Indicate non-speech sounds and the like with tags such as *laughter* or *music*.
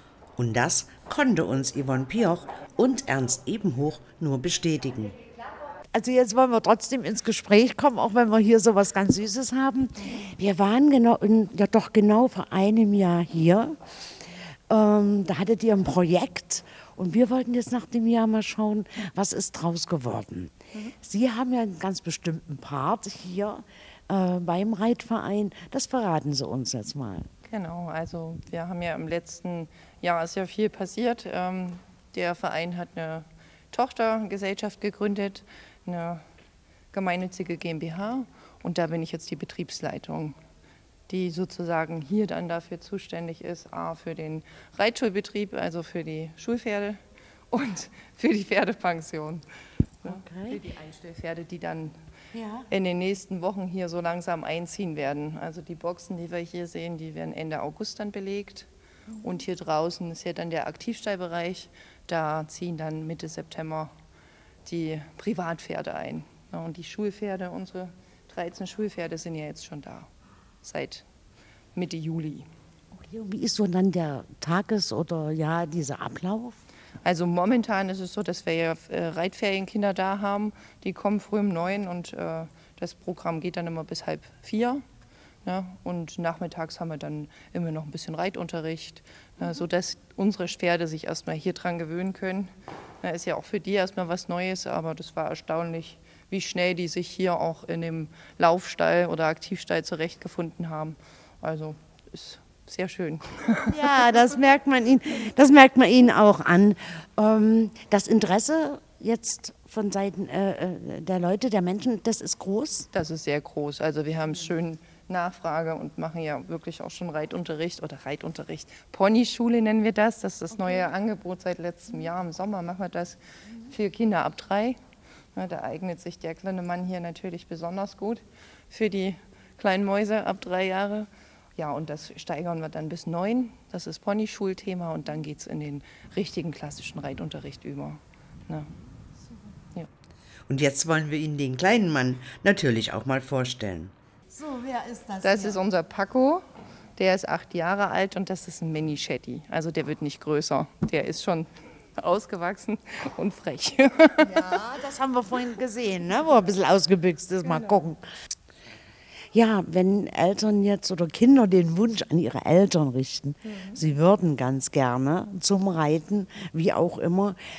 Und das konnte uns Yvonne Pioch und Ernst Ebenhoch nur bestätigen. Also jetzt wollen wir trotzdem ins Gespräch kommen, auch wenn wir hier so was ganz Süßes haben. Wir waren genau, ja doch genau vor einem Jahr hier. Ähm, da hattet ihr ein Projekt und wir wollten jetzt nach dem Jahr mal schauen, was ist draus geworden. Sie haben ja einen ganz bestimmten Part hier äh, beim Reitverein. Das verraten Sie uns jetzt mal. Genau, also wir haben ja im letzten Jahr ja viel passiert. Ähm, der Verein hat eine Tochtergesellschaft gegründet, eine gemeinnützige GmbH und da bin ich jetzt die Betriebsleitung, die sozusagen hier dann dafür zuständig ist, A, für den Reitschulbetrieb, also für die Schulpferde und für die Pferdepension. Ne, okay. Für die Einstellpferde, die dann ja. in den nächsten Wochen hier so langsam einziehen werden. Also die Boxen, die wir hier sehen, die werden Ende August dann belegt. Mhm. Und hier draußen ist ja dann der Aktivstallbereich. Da ziehen dann Mitte September die Privatpferde ein. Und die Schulpferde, unsere 13 Schulpferde sind ja jetzt schon da, seit Mitte Juli. Wie ist so dann der Tages- oder ja, dieser Ablauf? Also momentan ist es so, dass wir ja äh, Reitferienkinder da haben. Die kommen früh um neun und äh, das Programm geht dann immer bis halb vier. Ja, und nachmittags haben wir dann immer noch ein bisschen Reitunterricht, mhm. sodass unsere Pferde sich erstmal hier dran gewöhnen können. Das ist ja auch für die erstmal was Neues, aber das war erstaunlich, wie schnell die sich hier auch in dem Laufstall oder Aktivstall zurechtgefunden haben. Also ist sehr schön. *laughs* Ja, das merkt man ihnen, das merkt man ihnen auch an. Ähm, das Interesse jetzt von Seiten äh, äh, der Leute, der Menschen, das ist groß? Das ist sehr groß. Also wir haben schön Nachfrage und machen ja wirklich auch schon Reitunterricht oder Reitunterricht. Ponyschule nennen wir das. Das ist das neue Angebot seit letztem Jahr. Im Sommer machen wir das für Kinder ab drei. Da eignet sich der kleine Mann hier natürlich besonders gut für die kleinen Mäuse ab drei Jahre. Ja, und das steigern wir dann bis neun. Das ist Ponyschulthema und dann geht es in den richtigen klassischen Reitunterricht über. Ja. Ja. Und jetzt wollen wir Ihnen den kleinen Mann natürlich auch mal vorstellen. So, wer ist das? Das hier? ist unser Paco. Der ist acht Jahre alt und das ist ein Mini-Shetty. Also der wird nicht größer. Der ist schon ausgewachsen und frech. Ja, das haben wir vorhin gesehen, ne? wo er ein bisschen ausgebüxt ist. Mal genau. gucken. Ja, wenn Eltern jetzt oder Kinder den Wunsch an ihre Eltern richten, mhm. sie würden ganz gerne zum Reiten, wie auch immer,